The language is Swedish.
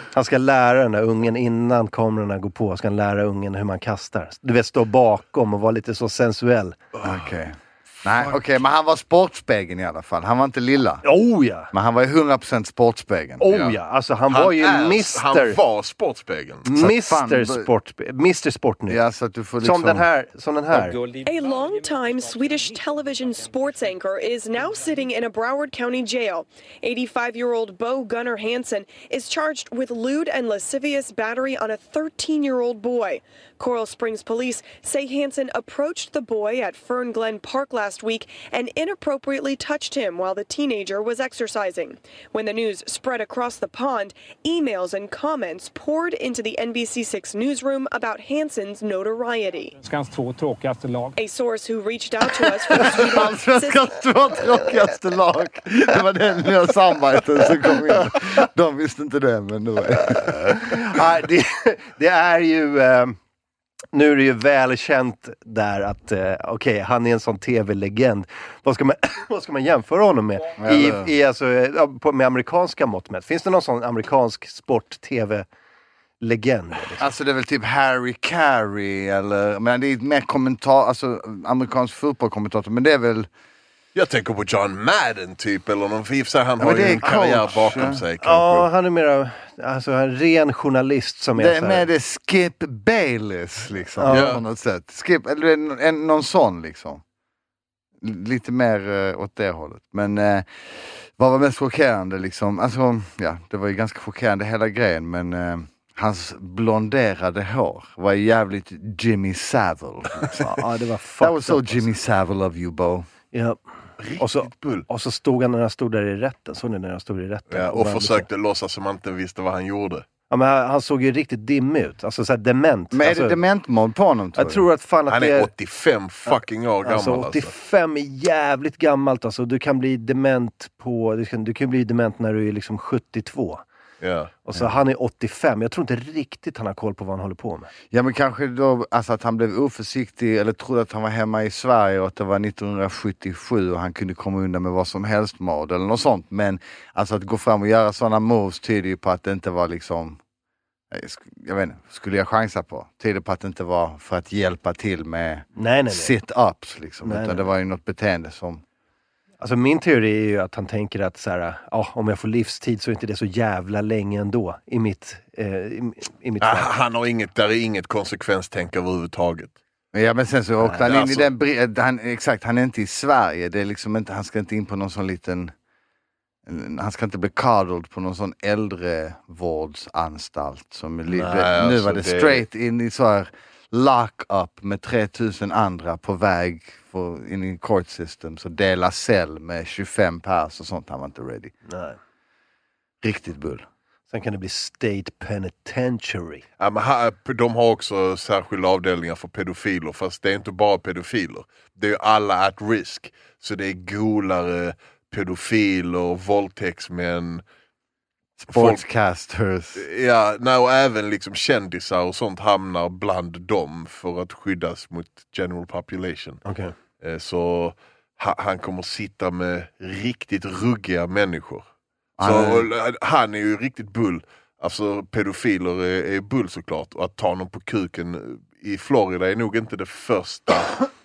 Han ska lära den där ungen innan kamerorna går på. Ska han lära ungen hur man kastar. Du vet, stå bakom och vara lite så sensuell. Okej. Nej, okej, men han var Sportspegeln i alla fall. Han var inte lilla. Oh ja! Men han var ju 100% Sportspegeln. Oh Ja. ja! Alltså han, var ju är- Han mister. Mm. var Sportspegeln. fan, Mr då- Sport, Mr Sportnytt. Ja, så att du får liksom... Som den här, som den här. A longtime Swedish television sports anchor is now sitting in a Broward County jail. 85 year old Bo Gunnar Hansen is charged with lewd and lascivious battery on a 13 year old boy. Coral Springs police say Hansen approached the boy at Fern Glen Park last week and inappropriately touched him while the teenager was exercising. When the news spread across the pond, emails and comments poured into the NBC6 newsroom about Hansen's notoriety. Skans två tråkigaste lag. A source who reached out to us from Sweden says Svenskarnas två tråkigaste lag. Det var den nya samarbeten som kom in. De visste inte det, men det var... Ja, det, det är ju... Eh, nu är det ju välkänt där att, eh, okej, han är en sån tv-legend. Vad ska man, vad ska man jämföra honom med? I, Eller- i, alltså, eh, ja, på, med amerikanska mått mätt. Finns det någon sån amerikansk sport-tv-legend? Alltså det är väl typ Harry Carey eller... Men det är mer kommentar... Alltså amerikansk fotbollskommentator, men det är väl... Jag tänker på John Madden typ, eller någon, för i och för sig, han har men ju det är en karriär coach, bakom ja. sig kanske. Ja, han är mera alltså, en ren journalist som är, Det är så mer här, det Skip Bayless liksom. Ja. På något sätt. Skip, eller en, en, någon sån liksom. L- Lite mer eh, åt det hållet. Men eh, vad var mest chockerande liksom? Alltså, ja, det var ju ganska chockerande hela grejen men eh, hans blonderade hår var jävligt Jimmy Savile. liksom. Ja, det var fucked That was so up, alltså. Jimmy Savile of you Bo. Ja. Och så, bull. och så stod han när han stod där i rätten. Såg ni när han stod i rätten? Ja, och bara liksom- försökte låtsas som han inte visste vad han gjorde. Ja, men han, han såg ju riktigt dimmig ut. Alltså såhär dement. Men är alltså, det dementmod på honom tror jag du? tror att fan att Han det är 85 fucking år gammal Alltså alltså. 85 är jävligt gammalt alltså. Du kan bli dement på... Du kan, du kan bli dement när du är liksom 72. Ja. Och så han är 85. Jag tror inte riktigt han har koll på vad han håller på med. Ja men kanske då alltså att han blev oförsiktig eller trodde att han var hemma i Sverige och att det var 1977 och han kunde komma undan med vad som helst mord eller något sånt. Men alltså att gå fram och göra sådana moves tyder ju på att det inte var liksom, eh, sk- jag vet inte, skulle jag chansa på? Tyder på att det inte var för att hjälpa till med Nej, nej, nej. sit-ups liksom. Nej, utan nej. det var ju något beteende som, Alltså min teori är ju att han tänker att så här, ja, om jag får livstid så är inte det så jävla länge ändå i mitt, eh, i, i mitt Ah, fall. han har inget, där är inget konsekvenstänk överhuvudtaget. ja men sen så åkte han in alltså- i den, bri- eh, han, exakt han är inte i Sverige, det är liksom inte, han ska inte in på någon sån liten en- han ska inte bli cuddled på någon sån äldrevårdsanstalt. Som li- Nej, du vet, nu alltså, var det det- straight in i så här lock-up med 3000 andra på väg för, in i court system. Så dela cell med 25 pers och sånt. Han var inte ready. Nej. Riktigt bull. Sen kan det bli State Penitentiary. Ja, Ah, men här, de har också särskilda avdelningar för pedofiler, fast det är inte bara pedofiler. Det är ju alla at risk. Så det är golare, pedofiler, våldtäktsmän. Folk, Sportscasters. ja, nej, och även liksom kändisar och sånt hamnar bland dem för att skyddas mot general population. Okay. Eh, Så ha- han kommer sitta med riktigt ruggiga människor. Så, Han är- och eh, han är ju riktigt bull. Alltså pedofiler är, är bull såklart. Och att ta någon på kuken eh, i Florida är nog inte det första